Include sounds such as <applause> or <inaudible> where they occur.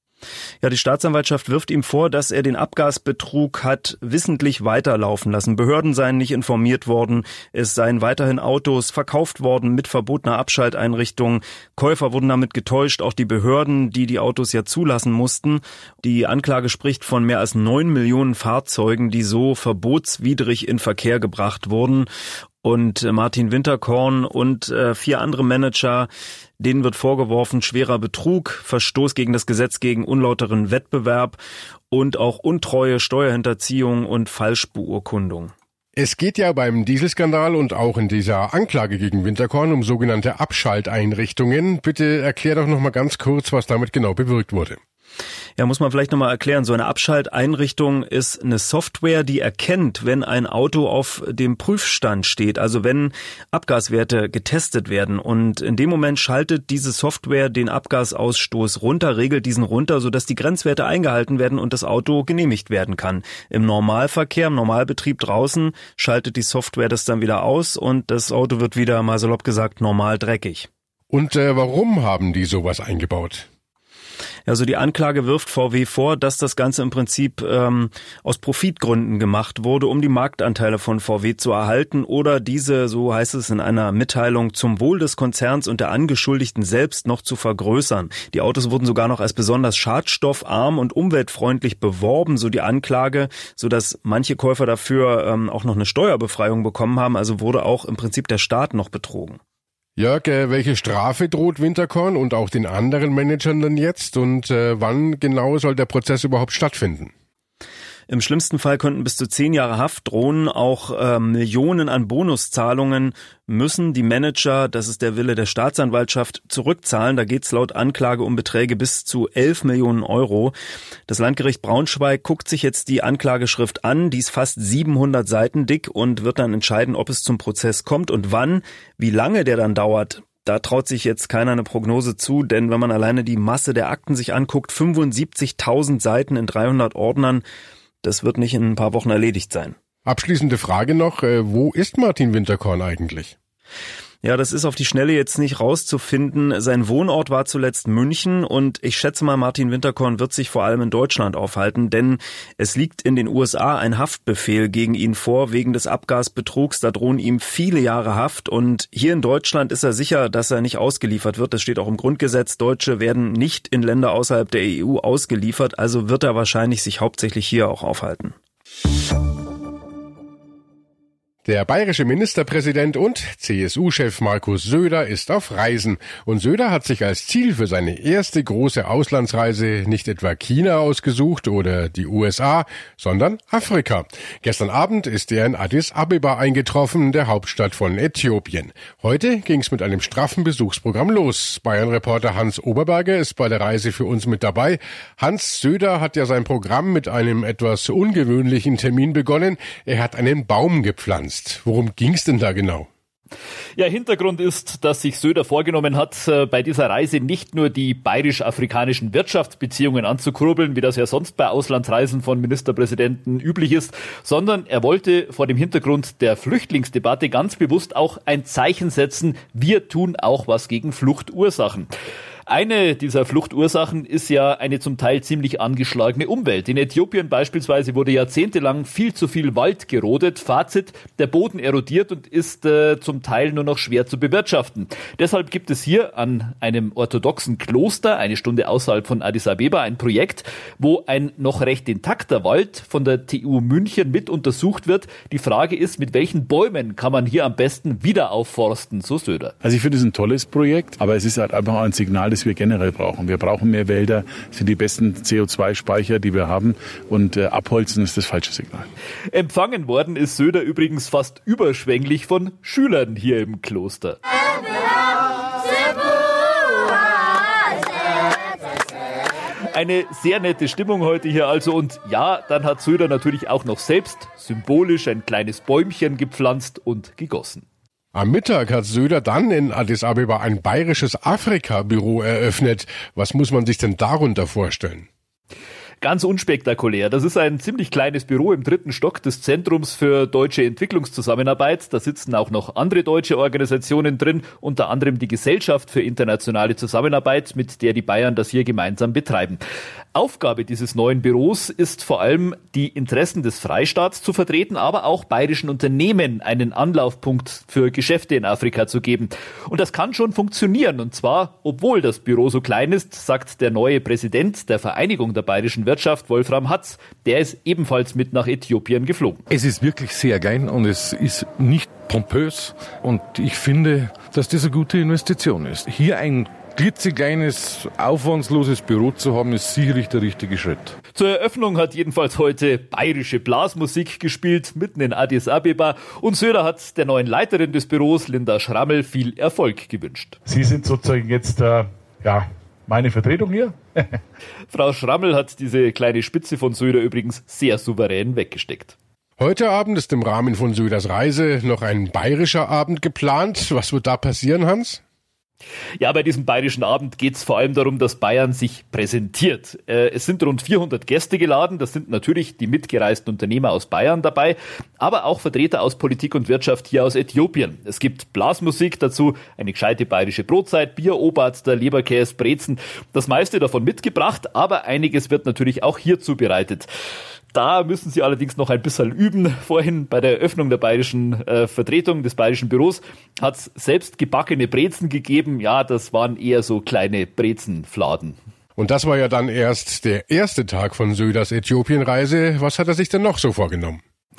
Ja, die Staatsanwaltschaft wirft ihm vor, dass er den Abgasbetrug hat wissentlich weiterlaufen lassen. Behörden seien nicht informiert worden. Es seien weiterhin Autos verkauft worden mit verbotener Abschalteinrichtung. Käufer wurden damit getäuscht, auch die Behörden, die die Autos ja zulassen mussten. Die Anklage spricht von mehr als neun Millionen Fahrzeugen, die so verbotswidrig in Verkehr gebracht wurden und Martin Winterkorn und äh, vier andere Manager, denen wird vorgeworfen schwerer Betrug, Verstoß gegen das Gesetz gegen unlauteren Wettbewerb und auch Untreue, Steuerhinterziehung und Falschbeurkundung. Es geht ja beim Dieselskandal und auch in dieser Anklage gegen Winterkorn um sogenannte Abschalteinrichtungen. Bitte erklär doch noch mal ganz kurz, was damit genau bewirkt wurde. Ja, muss man vielleicht nochmal erklären. So eine Abschalteinrichtung ist eine Software, die erkennt, wenn ein Auto auf dem Prüfstand steht, also wenn Abgaswerte getestet werden. Und in dem Moment schaltet diese Software den Abgasausstoß runter, regelt diesen runter, sodass die Grenzwerte eingehalten werden und das Auto genehmigt werden kann. Im Normalverkehr, im Normalbetrieb draußen schaltet die Software das dann wieder aus und das Auto wird wieder, mal salopp gesagt, normal dreckig. Und äh, warum haben die sowas eingebaut? Also die Anklage wirft VW vor, dass das Ganze im Prinzip ähm, aus Profitgründen gemacht wurde, um die Marktanteile von VW zu erhalten oder diese, so heißt es in einer Mitteilung, zum Wohl des Konzerns und der Angeschuldigten selbst noch zu vergrößern. Die Autos wurden sogar noch als besonders schadstoffarm und umweltfreundlich beworben, so die Anklage, so dass manche Käufer dafür ähm, auch noch eine Steuerbefreiung bekommen haben. Also wurde auch im Prinzip der Staat noch betrogen. Jörg, äh, welche Strafe droht Winterkorn und auch den anderen Managern denn jetzt und äh, wann genau soll der Prozess überhaupt stattfinden? Im schlimmsten Fall könnten bis zu zehn Jahre Haft drohen. Auch äh, Millionen an Bonuszahlungen müssen die Manager, das ist der Wille der Staatsanwaltschaft, zurückzahlen. Da geht es laut Anklage um Beträge bis zu elf Millionen Euro. Das Landgericht Braunschweig guckt sich jetzt die Anklageschrift an. Die ist fast 700 Seiten dick und wird dann entscheiden, ob es zum Prozess kommt und wann. Wie lange der dann dauert, da traut sich jetzt keiner eine Prognose zu, denn wenn man alleine die Masse der Akten sich anguckt, 75.000 Seiten in 300 Ordnern, das wird nicht in ein paar Wochen erledigt sein. Abschließende Frage noch, äh, wo ist Martin Winterkorn eigentlich? Ja, das ist auf die Schnelle jetzt nicht rauszufinden. Sein Wohnort war zuletzt München und ich schätze mal, Martin Winterkorn wird sich vor allem in Deutschland aufhalten, denn es liegt in den USA ein Haftbefehl gegen ihn vor wegen des Abgasbetrugs. Da drohen ihm viele Jahre Haft und hier in Deutschland ist er sicher, dass er nicht ausgeliefert wird. Das steht auch im Grundgesetz. Deutsche werden nicht in Länder außerhalb der EU ausgeliefert, also wird er wahrscheinlich sich hauptsächlich hier auch aufhalten. Der bayerische Ministerpräsident und CSU-Chef Markus Söder ist auf Reisen. Und Söder hat sich als Ziel für seine erste große Auslandsreise nicht etwa China ausgesucht oder die USA, sondern Afrika. Gestern Abend ist er in Addis Abeba eingetroffen, der Hauptstadt von Äthiopien. Heute ging es mit einem straffen Besuchsprogramm los. Bayern-Reporter Hans Oberberger ist bei der Reise für uns mit dabei. Hans Söder hat ja sein Programm mit einem etwas ungewöhnlichen Termin begonnen. Er hat einen Baum gepflanzt jetzt. Worum ging es denn da genau? Ja, Hintergrund ist, dass sich Söder vorgenommen hat, äh, bei dieser Reise nicht nur die bayerisch-afrikanischen Wirtschaftsbeziehungen anzukurbeln, wie das ja sonst bei Auslandsreisen von Ministerpräsidenten üblich ist, sondern er wollte vor dem Hintergrund der Flüchtlingsdebatte ganz bewusst auch ein Zeichen setzen, wir tun auch was gegen Fluchtursachen. Eine dieser Fluchtursachen ist ja eine zum Teil ziemlich angeschlagene Umwelt. In Äthiopien beispielsweise wurde jahrzehntelang viel zu viel Wald gerodet. Fazit, der Boden erodiert und ist äh, zum Teil nur noch schwer zu bewirtschaften. Deshalb gibt es hier an einem orthodoxen Kloster, eine Stunde außerhalb von Addis Abeba, ein Projekt, wo ein noch recht intakter Wald von der TU München mit untersucht wird. Die Frage ist, mit welchen Bäumen kann man hier am besten wieder aufforsten, so Söder. Also ich finde es ein tolles Projekt, aber es ist halt einfach ein Signal das wir generell brauchen. Wir brauchen mehr Wälder, sind die besten CO2-Speicher, die wir haben und äh, abholzen ist das falsche Signal. Empfangen worden ist Söder übrigens fast überschwänglich von Schülern hier im Kloster. Eine sehr nette Stimmung heute hier also und ja, dann hat Söder natürlich auch noch selbst symbolisch ein kleines Bäumchen gepflanzt und gegossen. Am Mittag hat Söder dann in Addis Abeba ein bayerisches Afrika-Büro eröffnet. Was muss man sich denn darunter vorstellen? Ganz unspektakulär. Das ist ein ziemlich kleines Büro im dritten Stock des Zentrums für deutsche Entwicklungszusammenarbeit. Da sitzen auch noch andere deutsche Organisationen drin, unter anderem die Gesellschaft für internationale Zusammenarbeit, mit der die Bayern das hier gemeinsam betreiben. Aufgabe dieses neuen Büros ist vor allem, die Interessen des Freistaats zu vertreten, aber auch bayerischen Unternehmen einen Anlaufpunkt für Geschäfte in Afrika zu geben. Und das kann schon funktionieren. Und zwar, obwohl das Büro so klein ist, sagt der neue Präsident der Vereinigung der bayerischen Wirtschaft, Wolfram Hatz. Der ist ebenfalls mit nach Äthiopien geflogen. Es ist wirklich sehr geil und es ist nicht pompös. Und ich finde, dass das eine gute Investition ist. Hier ein klitzekleines, aufwandsloses Büro zu haben, ist sicherlich der richtige Schritt. Zur Eröffnung hat jedenfalls heute bayerische Blasmusik gespielt, mitten in Addis Abeba. Und Söder hat der neuen Leiterin des Büros, Linda Schrammel, viel Erfolg gewünscht. Sie sind sozusagen jetzt, äh, ja, meine Vertretung hier. <laughs> Frau Schrammel hat diese kleine Spitze von Söder übrigens sehr souverän weggesteckt. Heute Abend ist im Rahmen von Söders Reise noch ein bayerischer Abend geplant. Was wird da passieren, Hans? Ja, bei diesem bayerischen Abend geht es vor allem darum, dass Bayern sich präsentiert. Äh, es sind rund 400 Gäste geladen. Das sind natürlich die mitgereisten Unternehmer aus Bayern dabei, aber auch Vertreter aus Politik und Wirtschaft hier aus Äthiopien. Es gibt Blasmusik dazu, eine gescheite bayerische Brotzeit, Bier, Oberster, Leberkäse, Brezen. Das meiste davon mitgebracht, aber einiges wird natürlich auch hier zubereitet. Da müssen sie allerdings noch ein bisschen üben. Vorhin bei der Eröffnung der bayerischen äh, Vertretung des bayerischen Büros hat es selbst gebackene Brezen gegeben. Ja, das waren eher so kleine Brezenfladen. Und das war ja dann erst der erste Tag von Söders Äthiopienreise. Was hat er sich denn noch so vorgenommen?